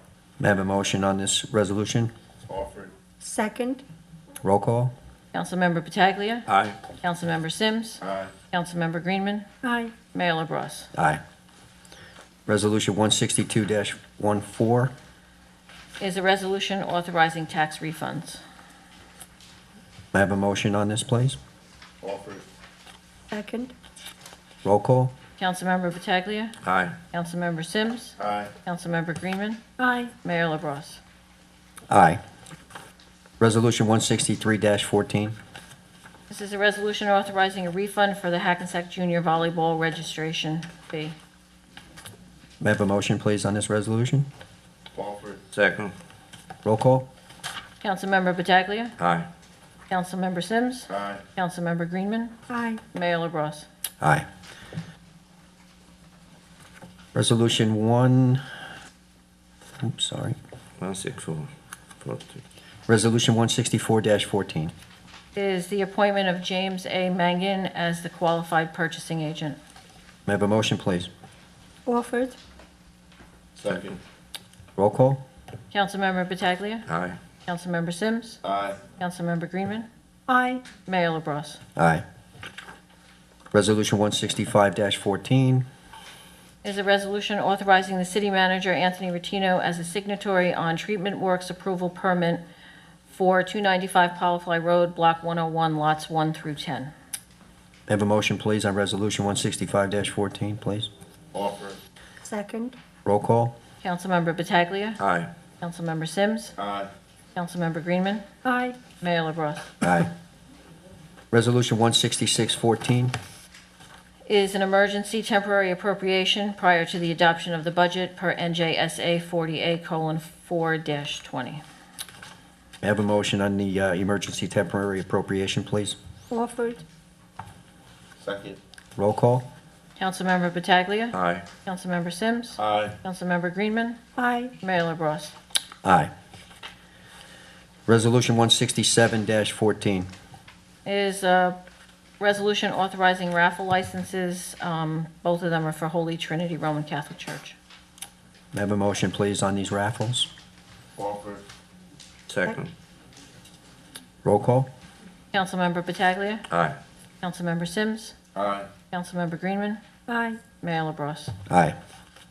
May I have a motion on this resolution? Offered. Second? Roll call? Councilmember Pataglia. Aye. Councilmember Sims. Aye. Councilmember Greenman. Aye. Mayor LaBrus. Aye. Resolution 162-14? Is a resolution authorizing tax refunds. May I have a motion on this, please? Offered. Second? Roll call? Councilmember Pataglia. Aye. Councilmember Sims. Aye. Councilmember Greenman. Aye. Mayor LaBrus. Aye. Resolution 163-14? This is a resolution authorizing a refund for the Hackensack Junior Volleyball registration fee. May I have a motion, please, on this resolution? Offered. Second. Roll call? Councilmember Pataglia. Aye. Councilmember Sims. Aye. Councilmember Greenman. Aye. Mayor LaBrus. Aye. Resolution one, oops, sorry. One six four forty. Resolution 164-14. Is the appointment of James A. Mangan as the qualified purchasing agent. May I have a motion, please? Offered? Second. Roll call? Councilmember Pataglia. Aye. Councilmember Sims. Aye. Councilmember Greenman. Aye. Mayor LaBrus. Aye. Resolution 165-14. is a resolution authorizing the city manager, Anthony Rotino, as a signatory on treatment works approval permit for 295 Polyfly Road, Block 101, lots 1 through 10. May I have a motion, please, on Resolution 165-14, please? Offered. Second? Roll call? Councilmember Pataglia. Aye. Councilmember Sims. Aye. Councilmember Greenman. Aye. Mayor LaBrus. Aye. Resolution 166-14. Is an emergency temporary appropriation prior to the adoption of the budget per NJSA 40A:4-20. May I have a motion on the uh, emergency temporary appropriation, please? Offered? Second. Roll call? Councilmember Pataglia. Uh. Aye. Councilmember Sims. Aye. Councilmember Greenman. Aye. Mayor LaBrus. Aye. Resolution 167-14. is a resolution authorizing raffle licenses. Um, Both of them are for Holy Trinity Roman Catholic Church. May I have a motion, please, on these raffles? Offered. Second. Roll call? Councilmember Pataglia, Aye. Councilmember Sims, Aye. Councilmember Greenman, Aye. Mayor LaBrus. Aye.